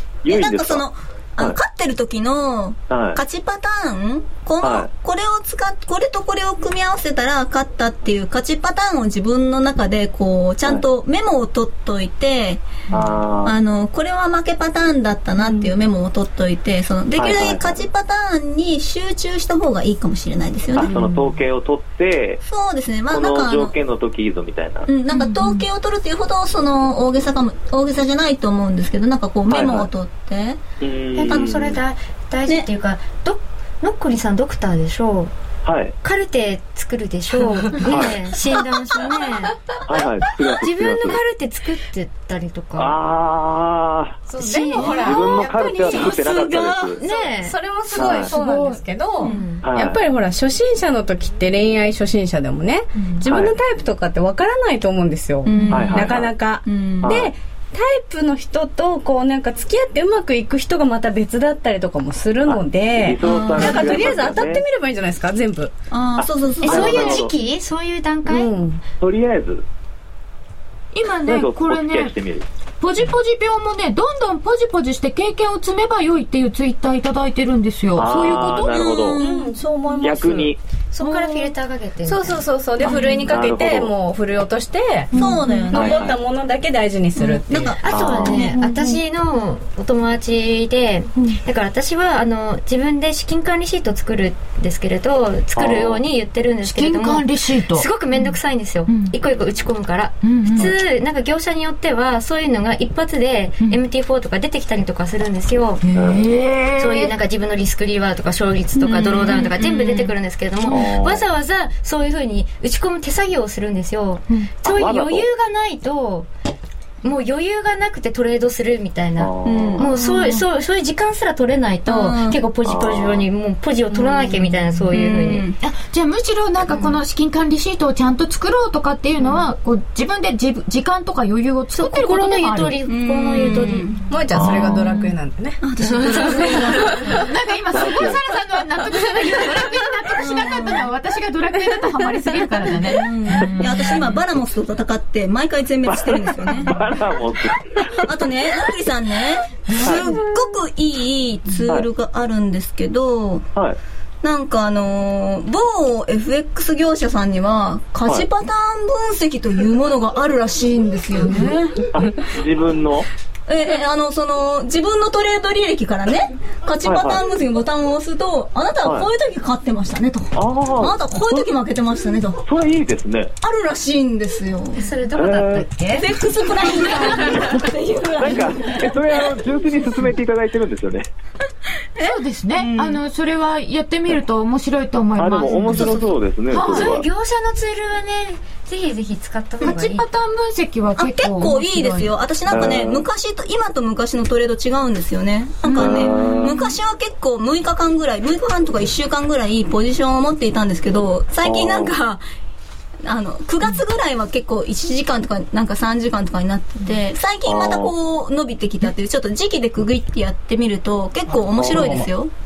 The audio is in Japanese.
でかすそかのあの、はい勝ってる時の、はい。勝ちパターンこの、はいこれを使っ、これとこれを組み合わせたら勝ったっていう勝ちパターンを自分の中で、こう、ちゃんとメモを取っといて、ああの、これは負けパターンだったなっていうメモを取っといて、その、できるだけ勝ちパターンに集中した方がいいかもしれないですーよあ、ね。その統計を取って、そうですね。まあ、こなんかのあ条の、件の時いいぞみたいな。うん、なんか統計を取るっていうほど、その、大げさかも、大げさじゃないと思うんですけど、なんかこう、メモを取って、ななんかあのそれだ大事っていうか、どノッコリさんドクターでしょはい。カルテ作るでしょねえ診断書ねはいはい。作ります自分の作りカますルテ作ってたりとかあそしうでもほあ、ら自分のカルテは作ってなかったです。ねそれもすごいそうなんですけど、はい、やっぱりほら初心者の時って恋愛初心者でもね、自分のタイプとかってわからないと思うんですよ、うんはいはいなかなか、うんはいでタイプの人とこうなんか付き合ってうまくいく人がまた別だったりとかもするので理想とは違いますよねなんかとりあえず当たってみればいいんじゃないですか全部、ああ、そうそうそう。えあそういうなる時ほど期そういう段階、うん、とりあえず、今とりあえねずおこれ付き合いねしてみる。ポジポジ病もねどんどんポジポジして経験を積めばよいっていうツイッターいただいてるんですよそういうあこあ、なるほど。うん、そう思います。逆に、そこからフィルターかけてそうそうそうそうでふるいにかけなるてほどもうふるい落としてそうだよね。はい残ったものだけ大事にするっていう、なんかあとはね私のお友達で、だから私はあの自分で資金管理シート作るんですけれど作るように言ってるんですけれど金も管理シートすごく面倒くさいんですよ、一個一個打ち込むから、普通なんか業者によってはそういうのが一発で MT4 とか出てきたりとかするんですよ、そういうなんか自分のリスクリーバーとか勝率とかドローダウンとか全部出てくるんですけれども、うんわざわざそういうふうに打ち込む手作業をするんですよ、そういうあわざと余裕がないともう余裕がなくてトレードするみたいあなーもうそうそうそういう時間すら取れないと、うん結構ポジポジ用にもうポジを取らなきゃみたいな、そういうふうに、あじゃあむしろなんかこの資金管理シートをちゃんと作ろうとかっていうのは、こう自分で自分時間とか余裕を作ってること心のでもあゆるとり心のゆとり、萌えちゃんそれがドラクエなんでねなんか今すごいサラさんの納得じゃないけどドラクエに納得しなかったのは私がドラクエだとハマりすぎるからだねいや、私今バラモスと戦って、毎回全滅してるんですよね。バラも作る。あとね、ナッキーさんね、すっごくいいツールがあるんですけど、はい。なんかあのー某 FX 業者さんには、価値パターン分析というものがあるらしいんですよね。あ自分の、ええ、あの、その、自分のトレード履歴からね、価値パターン分析のボタンを押すと、あなたはこういう時勝ってましたねと。ああなあ、たはこういう時負けてましたねと。それいいですね。あるらしいんですよ。それどこだったっけ、 FX プライムっていうぐらないんか、えそれあの、純粋に進めていただいてるんですよね。そうですね、あのそれはやってみると面白いと思いあ、でまもす面白そうですね、それそういうは。業者のツールはねぜひぜひ使った方価がい値いパターン分析はあ結結構構いいですよ。私なんかね、うん昔と、今と昔のトレード違うんですよね。なんかね、うん昔は結構6日間ぐらい、6日間とか1週間ぐらいポジションを持っていたんですけど、最近なんか、あの、9月ぐらいは結構1時間とか、なんか3時間とかになってて、最近またこう伸びてきたっていう、ちょっと時期で区切ってやってみると結構面白いですよ。